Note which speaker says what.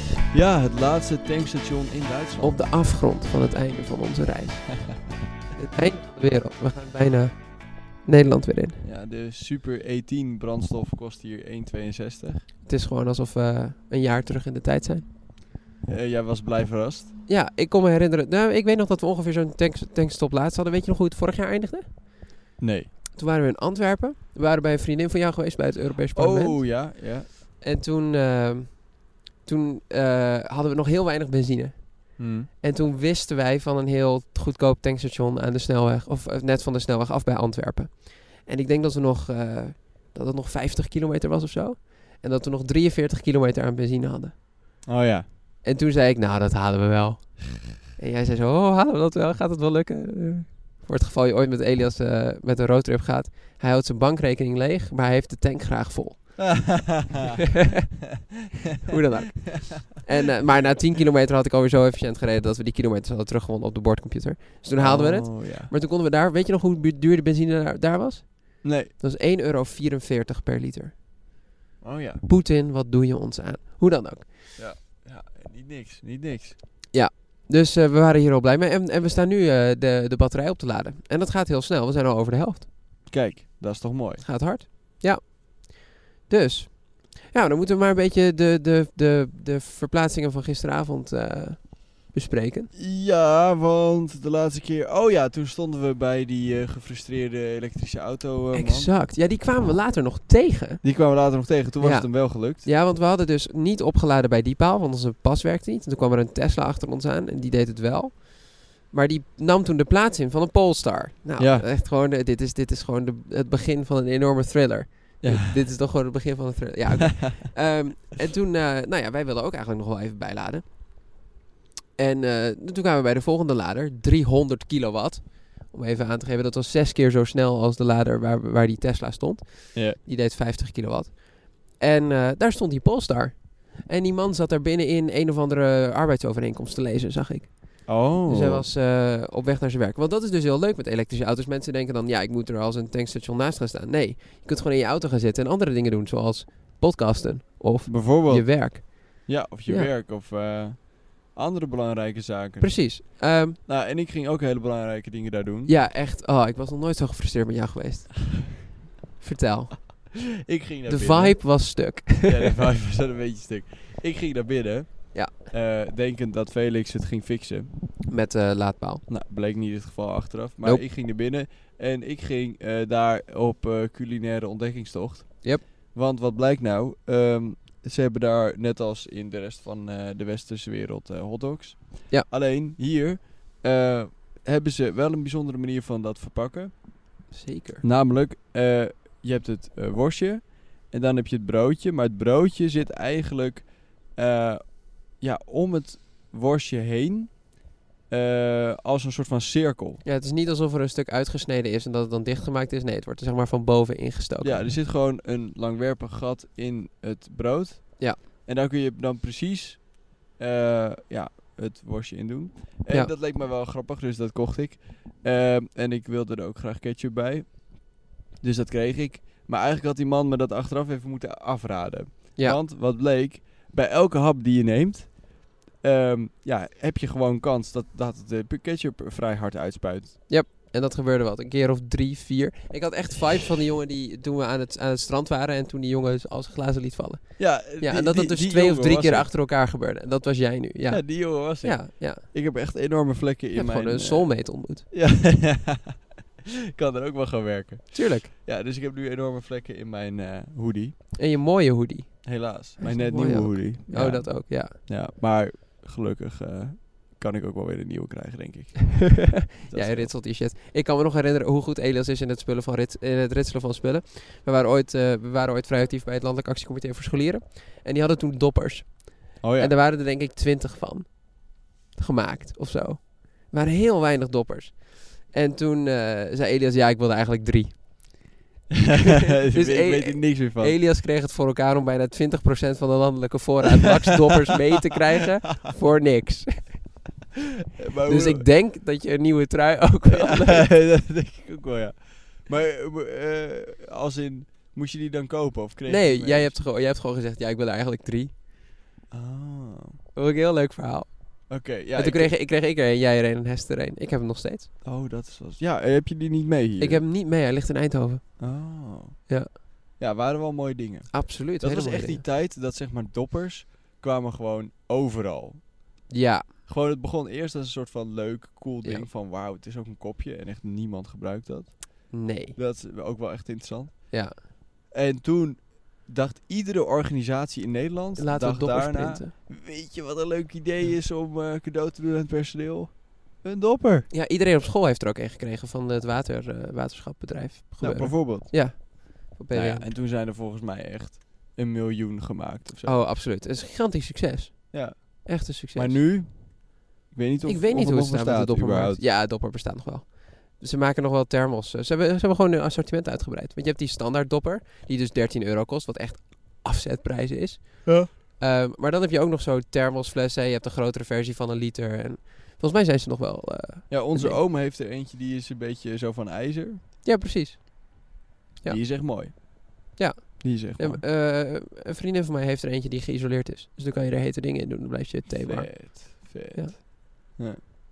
Speaker 1: Ja, het laatste tankstation in Duitsland.
Speaker 2: Op de afgrond van het einde van onze reis. het einde van de wereld. We gaan bijna Nederland weer in.
Speaker 1: Ja, de Super E10 brandstof kost hier 1,62.
Speaker 2: Het is gewoon alsof we een jaar terug in de tijd zijn.
Speaker 1: Eh, jij was blij verrast.
Speaker 2: Ja, ik kon me herinneren. Nou, ik weet nog dat we ongeveer zo'n tanks- tankstop laatst hadden. Weet je nog hoe het vorig jaar eindigde?
Speaker 1: Nee.
Speaker 2: Toen waren we in Antwerpen. We waren bij een vriendin van jou geweest bij het Europees Parlement.
Speaker 1: Oh ja, ja.
Speaker 2: En toen, ehm, toen eh, hadden we nog heel weinig benzine.
Speaker 1: Hm.
Speaker 2: En toen wisten wij van een heel goedkoop tankstation aan de snelweg, of eh, net van de snelweg af bij Antwerpen. En ik denk dat, we nog, eh, dat het nog 50 kilometer was of zo. En dat we nog 43 kilometer aan benzine hadden.
Speaker 1: Oh ja.
Speaker 2: En toen zei ik, nou dat halen we wel. En jij zei zo, oh halen we dat wel? Gaat het wel lukken? Eh, voor het geval je ooit met Elias eh, met een roadtrip gaat. Hij houdt zijn bankrekening leeg, maar hij heeft de tank graag vol. Hoe dan ook. En, eh, maar na 10 kilometer had ik alweer zo efficiënt gereden dat we die kilometers hadden teruggewonnen op de bordcomputer. Dus toen haalden we het.
Speaker 1: Oh ja.
Speaker 2: Maar toen konden we daar, weet je nog hoe bu- duur de benzine daar, daar was?
Speaker 1: Nee.
Speaker 2: Dat was 1,44 euro per liter.
Speaker 1: Oh ja.
Speaker 2: Poetin, wat doe je ons aan? Hoe dan ook.
Speaker 1: Ja, niet niks, niet niks.
Speaker 2: Dus eh, we waren hier al blij mee. En, en we staan nu eh, de, de batterij op te laden. En dat gaat heel snel. We zijn al over de helft.
Speaker 1: Kijk, dat is toch mooi.
Speaker 2: Het gaat hard. Ja. Dus. Ja, dan moeten we maar een beetje de, de, de, de verplaatsingen van gisteravond eh, bespreken.
Speaker 1: Oh, Ja, want de laatste keer... Oh ja, toen stonden we bij die eh, gefrustreerde elektrische auto, eh, man.
Speaker 2: exact. Ja, die kwamen we later nog tegen.
Speaker 1: Die kwamen we later nog tegen. Toen was
Speaker 2: Ja.
Speaker 1: het hem wel gelukt.
Speaker 2: Ja, want we hadden dus niet opgeladen bij die paal, want onze pas werkte niet. En toen kwam er een Tesla achter ons aan en die deed het wel. Maar die nam toen de plaats in van een Polestar. Nou,
Speaker 1: Ja.
Speaker 2: echt gewoon, de- dit is, dit is gewoon de, het begin van een enorme thriller. Dit, dit is toch gewoon het begin van een thriller. Ja, oké. Ehm, en toen, eh, nou ja, wij wilden ook eigenlijk nog wel even bijladen. En eh, toen kwamen we bij de volgende lader, 300 kilowatt. Om even aan te geven, dat was zes keer zo snel als de lader waar, waar die Tesla stond.
Speaker 1: Ja.
Speaker 2: Die deed 50 kilowatt. En eh, daar stond die Polestar. En die man zat daar binnenin een of andere arbeidsovereenkomst te lezen, zag ik.
Speaker 1: Oh.
Speaker 2: Dus hij was eh, op weg naar zijn werk. Want dat is dus heel leuk met elektrische auto's. Mensen denken dan, ja, ik moet er als een tankstation naast gaan staan. Nee, je kunt gewoon in je auto gaan zitten en andere dingen doen, zoals podcasten of
Speaker 1: Bijvoorbeeld.
Speaker 2: je werk.
Speaker 1: Ja, of je
Speaker 2: Ja.
Speaker 1: werk of eh, andere belangrijke zaken.
Speaker 2: Precies. Ehm,
Speaker 1: Nou, en ik ging ook hele belangrijke dingen daar doen.
Speaker 2: ja, echt. Oh, ik was nog nooit zo gefrustreerd met jou geweest. Vertel.
Speaker 1: Ik ging naar
Speaker 2: De
Speaker 1: binnen.
Speaker 2: vibe was stuk.
Speaker 1: Ja, de vibe was wel een beetje stuk. Ik ging naar binnen.
Speaker 2: Ja.
Speaker 1: Eh, denkend dat Felix het ging fixen.
Speaker 2: Met eh, laadpaal.
Speaker 1: Nou, bleek niet het geval achteraf. Maar
Speaker 2: Nope.
Speaker 1: ik ging naar binnen en ik ging eh, daar op eh, culinaire ontdekkingstocht.
Speaker 2: Yep.
Speaker 1: Want wat blijkt nou? Ehm, ze hebben daar, net als in de rest van eh, de westerse wereld, eh hotdogs.
Speaker 2: Ja.
Speaker 1: Alleen hier eh, hebben ze wel een bijzondere manier van dat verpakken.
Speaker 2: Zeker.
Speaker 1: Namelijk, eh, je hebt het eh, worstje en dan heb je het broodje. Maar het broodje zit eigenlijk eh, ja, om het worstje heen eh, als een soort van cirkel.
Speaker 2: Ja, het is niet alsof er een stuk uitgesneden is en dat het dan dichtgemaakt is. Nee, het wordt er zeg maar van boven ingestoken.
Speaker 1: Ja, er zit gewoon een langwerpig gat in het brood.
Speaker 2: Ja.
Speaker 1: En daar kun je dan precies eh, ja, het worstje in doen. En
Speaker 2: Ja.
Speaker 1: dat leek me wel grappig, dus dat kocht ik. Ehm, en ik wilde er ook graag ketchup bij. Dus dat kreeg ik. Maar eigenlijk had die man me dat achteraf even moeten afraden.
Speaker 2: Ja.
Speaker 1: Want wat bleek, bij elke hap die je neemt, ehm, ja, heb je gewoon kans dat, dat de ketchup vrij hard uitspuit.
Speaker 2: En dat gebeurde wat, een keer of drie, vier. Ik had echt vibe van die jongen die toen we aan het, aan het strand waren en toen die jongen als glazen liet vallen.
Speaker 1: Ja,
Speaker 2: Ja,
Speaker 1: die-
Speaker 2: en dat dat
Speaker 1: die-
Speaker 2: dus
Speaker 1: die
Speaker 2: twee of
Speaker 1: jongen
Speaker 2: drie
Speaker 1: was
Speaker 2: keer
Speaker 1: het.
Speaker 2: achter elkaar gebeurde. En dat was jij nu, ja.
Speaker 1: Ja,
Speaker 2: Ja,
Speaker 1: die jongen was het.
Speaker 2: ja.
Speaker 1: Ik heb echt enorme vlekken
Speaker 2: Je
Speaker 1: in
Speaker 2: hebt
Speaker 1: mijn...
Speaker 2: gewoon een
Speaker 1: eh,
Speaker 2: soulmate ontmoet.
Speaker 1: Ja, kan er ook wel gaan werken.
Speaker 2: Tuurlijk.
Speaker 1: Ja, dus ik heb nu enorme vlekken in mijn eh, hoodie.
Speaker 2: En je mooie hoodie.
Speaker 1: Helaas.
Speaker 2: is
Speaker 1: Mijn net
Speaker 2: mooi
Speaker 1: nieuwe
Speaker 2: ook.
Speaker 1: hoodie. Ja.
Speaker 2: Oh, dat ook, ja.
Speaker 1: Ja, maar gelukkig eh, kan ik ook wel weer een nieuwe krijgen, denk ik. Dat
Speaker 2: Jij
Speaker 1: scheelt.
Speaker 2: ritselt die shit. Ik kan me nog herinneren hoe goed Elias is in het, spullen van rits, in het ritselen van spullen. We waren ooit, eh, we waren ooit vrij actief bij het Landelijk Actiecomité voor Scholieren. En die hadden toen doppers.
Speaker 1: Oh ja.
Speaker 2: En er waren er denk ik twintig van. Gemaakt of zo. Er waren heel weinig doppers. En toen eh, zei Elias, ja, ik wilde eigenlijk drie.
Speaker 1: ik
Speaker 2: Dus
Speaker 1: weet,
Speaker 2: e-
Speaker 1: ik weet er niks meer van.
Speaker 2: Elias kreeg het voor elkaar om bijna 20% van de landelijke voorraad max doppers mee te krijgen voor niks.
Speaker 1: Oh. Maar
Speaker 2: Dus
Speaker 1: hoe-
Speaker 2: ik denk dat je een nieuwe trui ook wel...
Speaker 1: Ja, dat denk ik ook wel, ja. Maar eh, eh, als in, Moest je die dan kopen of kreeg je
Speaker 2: Nee,
Speaker 1: die
Speaker 2: jij
Speaker 1: mee?
Speaker 2: hebt, gewoon, jij hebt gewoon gezegd, ja, ik wil er eigenlijk drie.
Speaker 1: Ah, oké.
Speaker 2: Dat vond ik een heel leuk verhaal.
Speaker 1: ja,
Speaker 2: en toen
Speaker 1: ik-
Speaker 2: kreeg ik, kreeg ik er een, jij er een en Hester er een. Ik heb hem nog steeds.
Speaker 1: Oh, dat is wel... Ja, heb je die niet mee hier?
Speaker 2: Ik heb hem niet mee, hij ligt in Eindhoven.
Speaker 1: Oh.
Speaker 2: Ja.
Speaker 1: Ja, waren wel mooie dingen.
Speaker 2: Absoluut.
Speaker 1: Dat
Speaker 2: hele
Speaker 1: was
Speaker 2: mooie
Speaker 1: echt die
Speaker 2: dingen.
Speaker 1: tijd dat zeg maar doppers kwamen gewoon overal.
Speaker 2: Ja,
Speaker 1: Gewoon het begon eerst als een soort van leuk, cool
Speaker 2: Ja.
Speaker 1: ding van wauw, het is ook een kopje en echt niemand gebruikt dat.
Speaker 2: nee.
Speaker 1: Dat is ook wel echt interessant.
Speaker 2: Ja.
Speaker 1: En toen dacht iedere organisatie in Nederland,
Speaker 2: Laten we
Speaker 1: dacht
Speaker 2: doppers
Speaker 1: daarna,
Speaker 2: printen.
Speaker 1: weet je wat een leuk idee is om eh, cadeau te doen aan het personeel? Een dopper. Nou,
Speaker 2: Ja, iedereen op school heeft er ook een gekregen van het water, eh, waterschapbedrijf.
Speaker 1: Nou,
Speaker 2: Gebeuren.
Speaker 1: bijvoorbeeld.
Speaker 2: ja. Van
Speaker 1: Nou ja,
Speaker 2: PWN.
Speaker 1: en toen zijn er volgens mij echt een miljoen gemaakt of zo.
Speaker 2: oh, absoluut. Het is een gigantisch succes.
Speaker 1: Ja.
Speaker 2: Echt een succes.
Speaker 1: maar nu, ik weet niet of
Speaker 2: ik weet
Speaker 1: of
Speaker 2: niet hoe het
Speaker 1: nog
Speaker 2: staat met de
Speaker 1: bestaat
Speaker 2: doppermarkt.
Speaker 1: überhaupt.
Speaker 2: Ja, dopper bestaat nog wel. Ze maken nog wel thermos. Ze hebben, ze hebben gewoon hun assortiment uitgebreid. Want je hebt die standaard dopper, die dus 13 euro kost, wat echt afzetprijs is.
Speaker 1: Ja.
Speaker 2: Ehm, maar dan heb je ook nog zo thermosflessen. Je hebt een grotere versie van een liter. En volgens mij zijn ze nog wel... eh,
Speaker 1: Ja, onze
Speaker 2: Nee.
Speaker 1: oom heeft er eentje die is een beetje zo van ijzer.
Speaker 2: ja, precies. Ja.
Speaker 1: Die is echt mooi.
Speaker 2: Ja.
Speaker 1: Die is echt
Speaker 2: Ja,
Speaker 1: mooi.
Speaker 2: eh, een vriendin van mij heeft er eentje die geïsoleerd is. Dus dan kan je er hete dingen in doen. Dan blijft je thee warm.
Speaker 1: vet, vet.
Speaker 2: Ja.
Speaker 1: Ja.